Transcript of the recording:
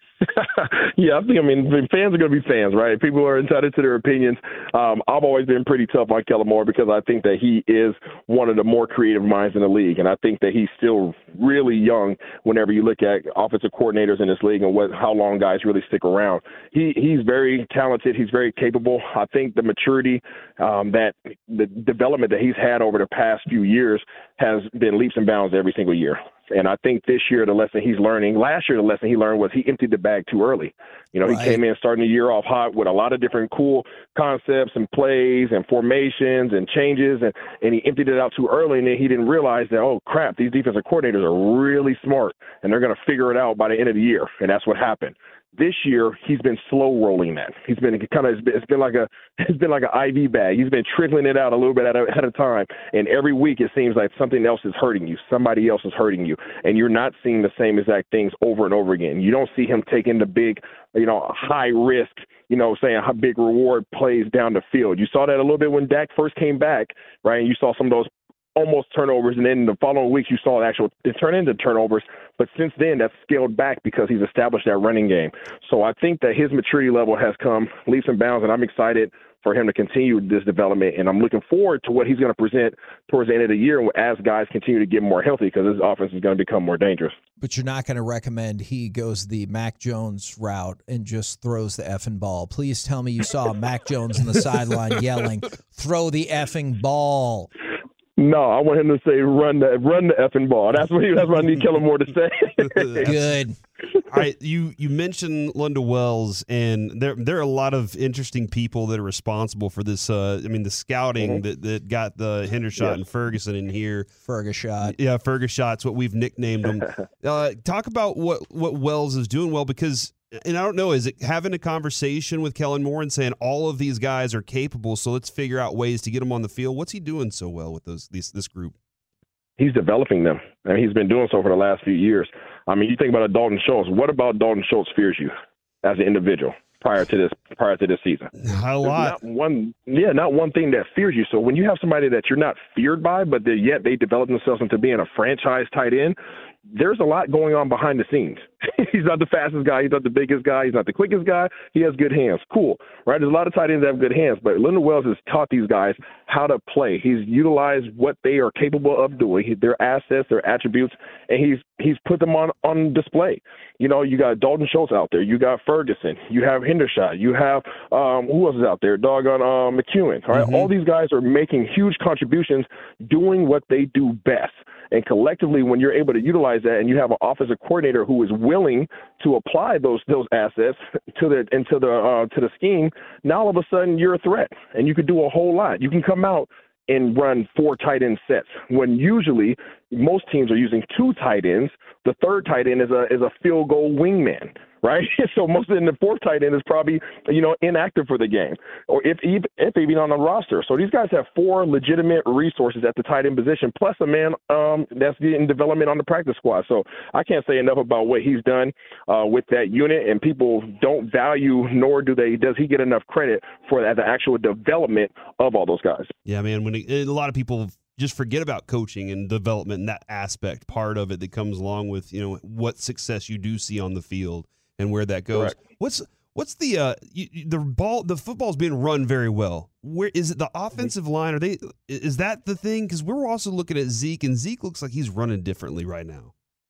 yeah, I think I mean fans are going to be fans, right? People are entitled to their opinions. Um, I've always been pretty tough on Kellen Moore because I think that he is one of the more creative minds in the league, and I think that he's still really young. Whenever you look at offensive coordinators in this league and what how long guys really stick around, he he's very talented. He's very capable. I think the maturity, um, that the development that he's had over the past few years has been leaps and bounds every single year. And I think this year the lesson he's learning, last year the lesson he learned was he emptied the bag too early. You know, Right. he came in starting the year off hot with a lot of different cool concepts and plays and formations and changes, and and he emptied it out too early, and then he didn't realize that oh crap, these defensive coordinators are really smart and they're going to figure it out by the end of the year, and that's what happened. This year, he's been slow rolling that. He's been kind of it's been like a it's been like an IV bag. He's been trickling it out a little bit at a, at a time, and every week it seems like something else is hurting you. Somebody else is hurting you, and you're not seeing the same exact things over and over again. You don't see him taking the big, you know, high risk, you know, saying how big reward plays down the field. You saw that a little bit when Dak first came back, right? And you saw some of those almost turnovers, and then the following weeks you saw it actual it turn into turnovers. But since then, that's scaled back because he's established that running game. So I think that his maturity level has come leaps and bounds, and I'm excited for him to continue this development. And I'm looking forward to what he's going to present towards the end of the year as guys continue to get more healthy because this offense is going to become more dangerous. But you're not going to recommend he goes the Mac Jones route and just throws the effing ball. Please tell me you saw Mac Jones on the sideline yelling, throw the effing ball. No, I want him to say run the run the effing ball. That's what he, that's what I need Kellen Moore to say. Good. All right, you you mentioned Linda Wells, and there there are a lot of interesting people that are responsible for this. Uh, I mean, the scouting that, that got the Hendershot Yes. and Ferguson in here. Fergus shot. Yeah, Fergus Shot's what we've nicknamed him. uh, talk about what what Wells is doing well because, and I don't know, is it having a conversation with Kellen Moore and saying all of these guys are capable, so let's figure out ways to get them on the field. What's he doing so well with those these this group? he's developing them, and he's been doing so for the last few years. I mean, you think about a Dalton Schultz. What about Dalton Schultz fears you as an individual? prior to this prior to this season. A lot. Not one, yeah, not one thing that fears you. So when you have somebody that you're not feared by, but they, yet they develop themselves into being a franchise tight end, there's a lot going on behind the scenes. he's not the fastest guy. He's not the biggest guy. He's not the quickest guy. He has good hands. Cool, right? There's a lot of tight ends that have good hands, but Linda Wells has taught these guys how to play. He's utilized what they are capable of doing, he- their assets, their attributes, and he's he's put them on on display. You know, you got Dalton Schultz out there. You got Ferguson. You have Hendershot. You have um, who else is out there? Doggone uh, McEwen. All right? all these guys are making huge contributions, doing what they do best. And collectively, when you're able to utilize that, and you have an offensive coordinator who is willing to apply those those assets to the into the uh, to the scheme, now all of a sudden you're a threat, and you can do a whole lot. You can come out and run four tight end sets when usually most teams are using two tight ends. The third tight end is a is a field goal wingman, right? so most in the fourth tight end is probably you know inactive for the game, or if ev- if even on the roster. So these guys have four legitimate resources at the tight end position, plus a man um, that's in development on the practice squad. So I can't say enough about what he's done uh, with that unit, and people don't value nor do they does he get enough credit for that, the actual development of all those guys. Yeah, man. When it, a lot of people just forget about coaching and development and that aspect part of it that comes along with you know what success you do see on the field and where that goes. What's what's the uh you, you- the ball the football's being run very well. Where is it the offensive line? Are they is that the thing? Because we're also looking at Zeke and Zeke looks like he's running differently right now.